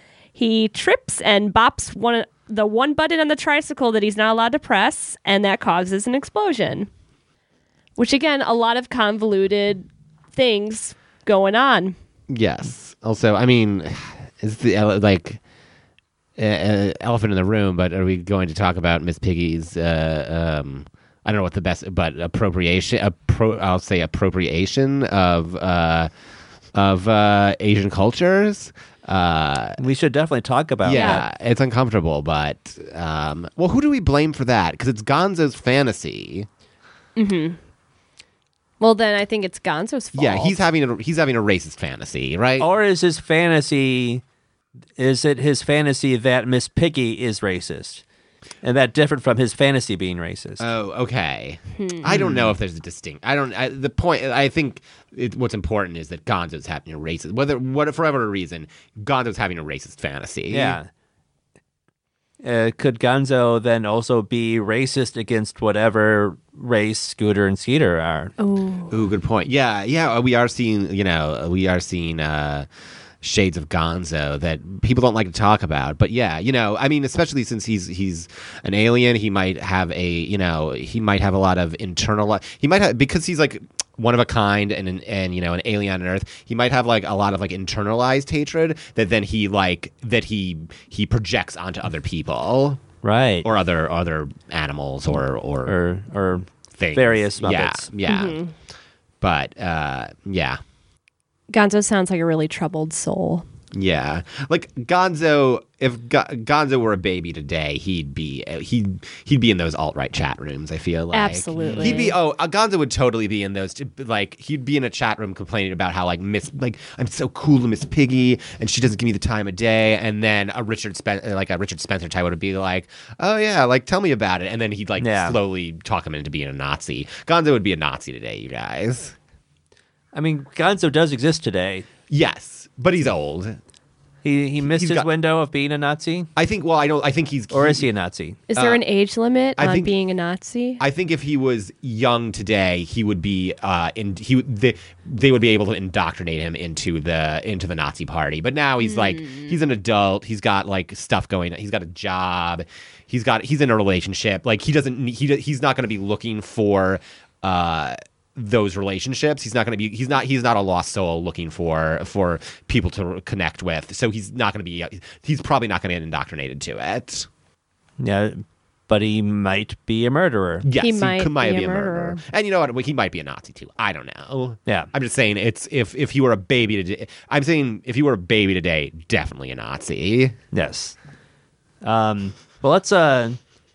He trips and bops one the one button on the tricycle that he's not allowed to press, and that causes an explosion. Which again, a lot of convoluted things going on. Yes. Also, I mean, it's the ele- like uh, uh, elephant in the room, but are we going to talk about Miss Piggy's? Uh, um, I don't know what the best, but appropriation. Appro- I'll say appropriation of uh, of uh, Asian cultures. Uh, We should definitely talk about that. yeah, it's uncomfortable, but um, well, who do we blame for that? Because it's Gonzo's fantasy. Well, then I think it's Gonzo's fault. Yeah, he's having a he's having a racist fantasy, right? Or is his fantasy is it his fantasy that Miss Piggy is racist? And that different from his fantasy being racist. Oh, okay. I don't know if there's a distinct. I don't. I, the point. I think it, what's important is that Gonzo's having a racist. Whether what for whatever reason, Gonzo's having a racist fantasy. yeah. Uh, could Gonzo then also be racist against whatever race Scooter and Skeeter are? Ooh, good point. Yeah, yeah. uh, We are seeing. You know, we are seeing. uh Shades of Gonzo that people don't like to talk about, but yeah, you know, I mean, especially since he's he's an alien, he might have a you know he might have a lot of internal he might have because he's like one of a kind and an, and you know an alien on earth he might have like a lot of like internalized hatred that then he like that he he projects onto other people Right. or other other animals or or, or, or things various yeah Muppets. yeah but uh yeah Gonzo sounds like a really troubled soul. yeah like gonzo if Go- gonzo were a baby today he'd be uh, he'd he'd be in those alt-right chat rooms i feel like Absolutely. he'd be oh uh, gonzo would totally be in those t- like he'd be in a chat room complaining about how like miss like i'm so cool to miss piggy and she doesn't give me the time of day and then a richard spencer like a richard spencer type would be like oh yeah like tell me about it and then he'd like Yeah. slowly talk him into being a nazi gonzo would be a nazi today you guys I mean, Gonzo does exist today. yes but he's old He he missed He's his got- window of being a Nazi, I think. Well, I don't. I think he's. or is he a Nazi? Is there an age limit Uh, I on think- being a Nazi? I think if he was young today, he would be. Uh, in he would- they, they would be able to indoctrinate him into the into the Nazi party. But now he's like he's an adult. He's got like stuff going. He's got a job. He's got he's in a relationship. Like he doesn't. ne- He do- he's not going to be looking for. Uh, those relationships he's not going to be he's not he's not a lost soul looking for for people to connect with so he's not going to be he's probably not going to get indoctrinated to it Yeah, but he might be a murderer. Yes, He he, might could, might be a be, a murderer. murderer. and you know what? He might be a Nazi too. I don't know. Yeah. I'm just saying it's if if he were a baby today. I'm saying if he were a baby today, definitely a Nazi. Yes. Um, well, let's uh,